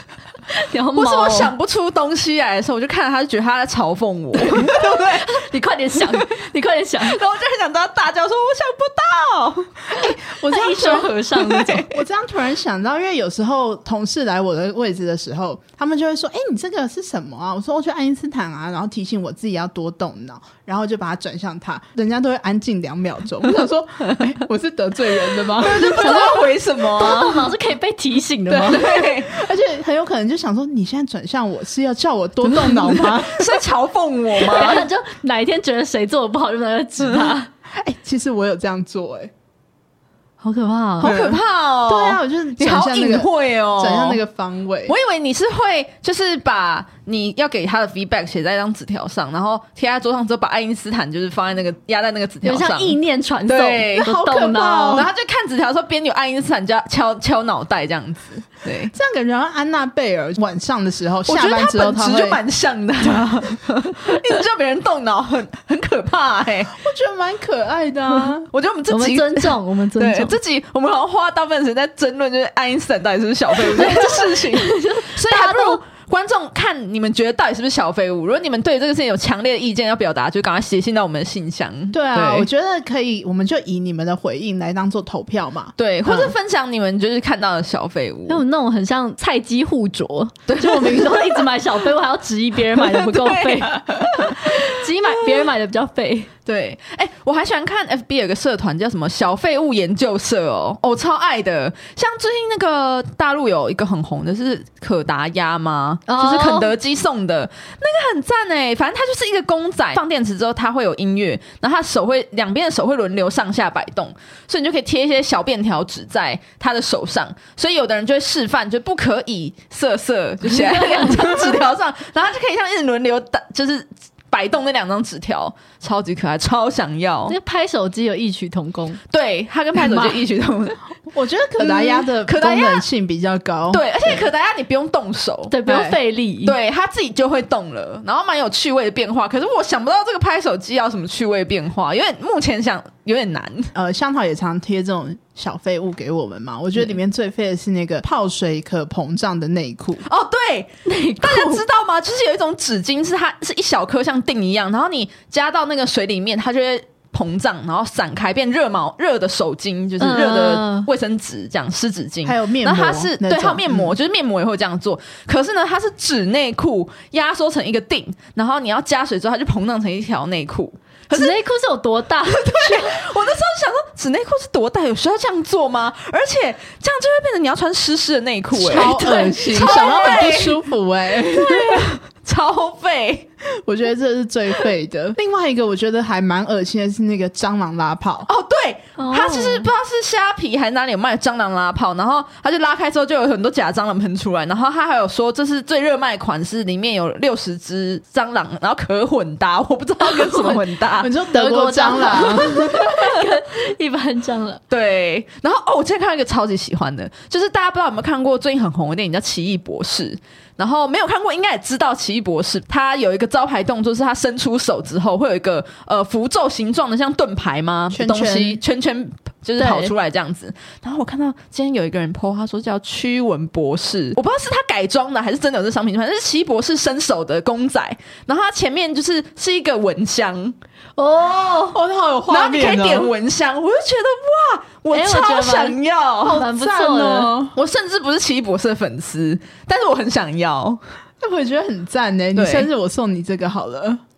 然后不是猫我想不出东西来的时候，我就看着他就觉得他在嘲讽我，对不对？你快点想，你快点想，然后我就很想对他大叫说我想不到，我这样一手合上那 种。我这样突然想到，因为有时候同事来我的位置的时候，他们就会说：“哎、你这个是什么啊？”我说：“我去爱因斯坦啊。”然后提醒我自己要多动脑，然后就把它转向他，人家都会安静两秒钟。我想说、 哎我是得罪人的吗？就不知道回什么啊、动脑是可以被提醒的吗？对，而且很有可能就想说，你现在转向我是要叫我多动脑吗？ 是在嘲讽我然后吗？你就哪一天觉得谁做的不好，就拿来指他，哎、其实我有这样做、哎， 好可怕好哦！可怕哦！对啊，我就是你转好向那隐个，晦哦，转向那个方位。我以为你是会，就是把你要给他的 feedback 写在一张纸条上，然后贴在桌上之后，把爱因斯坦就是放在那个压在那个纸条有上像。意念传送，对就好可动怕然脑后。他就看纸条说边有爱因斯坦就要敲敲脑袋这样子，对，这样感觉像安娜贝尔晚上的时候，我下觉得班他之后本他质会就蛮像的、啊， 一直叫别人动脑很很可怕哎、我觉得蛮可爱的啊。我觉得我们我这们集尊重，我们尊对重。这集我们好像花大部分时间在争论，就是爱因斯坦到底是不是小废物这件事 情，所以还不如观众看你们觉得到底是不是小废物。如果你们对这个事情有强烈的意见要表达，就赶快写信到我们的信箱。对啊，我对觉得可以，我们就以你们的回应来当做投票嘛。对，或者嗯分享你们就是看到的小废物因为。我那种很像菜鸡互啄，对就我们都一直买小费，我还要质疑别人买的不够 对啊费，质疑买别人买的比较费。对，哎、我还喜欢看 FB 有个社团叫什么“小废物研究社”哦，我、超爱的。像最近那个大陆有一个很红的是可达鸭吗？哦就是肯德基送的那个很赞哎，反正它就是一个公仔，放电池之后它会有音乐，然后它手会两边的手会轮流上下摆动，所以你就可以贴一些小便条纸在他的手上。所以有的人就会示范，就不可以色色，就写在两张纸条上，然后他就可以像一直轮流打，就是。摆动那两张纸条，超级可爱，超想 要那。拍手机有异曲同工，对他跟派 手就异曲同工。我觉得可达鸭的嗯可达功鸭能性比较高。对，而且可达鸭你 不用动手，对，不用费力。，哦对他自己就会动了，然后蛮有趣味的变化。可是我想不到这个拍手机要什么趣味变化，有点目前想有点难。呃，香草也常贴这种小废物给我们嘛。我觉得里面最废的是那个泡水可膨胀的内裤，哦，对，大家知道吗？就是有一种纸巾是它是一小颗像锭一样，然后你加到那个水里面，它就会。膨胀，然后散开变热毛热的手巾，就是嗯热的卫生纸这样湿纸巾，还有面然膜后它是那对，还有种面膜，就是面膜也会这样做。可是呢，它是纸内裤压缩成一个锭，然后你要加水之后，它就膨胀成一条内裤。可纸是内裤是有多大？ 我那时候想说，纸内裤是多大？有需要这样做吗？而且这样就会变成你要穿湿湿的内裤、欸，嗯 超对恶心，超想到很累不舒服哎、超费。我觉得这是最废的。另外一个我觉得还蛮恶心的是那个蟑螂拉炮，哦，对，哦它就是不知道是虾皮还是哪里有卖蟑螂拉炮，然后它就拉开之后就有很多假蟑螂喷出来，然后它还有说这是最热卖款式，里面有六十只蟑螂，然后可混搭，我不知道跟什么混搭你。说德国蟑螂，一般这样了。对，然后哦，我之前看到一个超级喜欢的，就是大家不知道有没有看过最近很红的电影叫《奇异博士》，然后没有看过应该也知道《奇异博士》，他有一个招牌动作是他伸出手之后会有一个呃符咒形状的像盾牌吗圈的东西嗯圈圈。就是跑对出来这样子，然后我看到今天有一个人 PO，他说叫驱蚊博士，我不知道是他改装的还是真的有这商品，反正是奇异博士伸手的公仔，然后它前面就是是一个蚊香， 哦，我好有然画后你可面以哦，点蚊香，我就觉得哇，我哎我觉得超蛮想要，好蛮不赞错的哦。我甚至不是奇异博士的粉丝，但是我很想要。那哎我觉得很赞呢、你对生日我送你这个好了，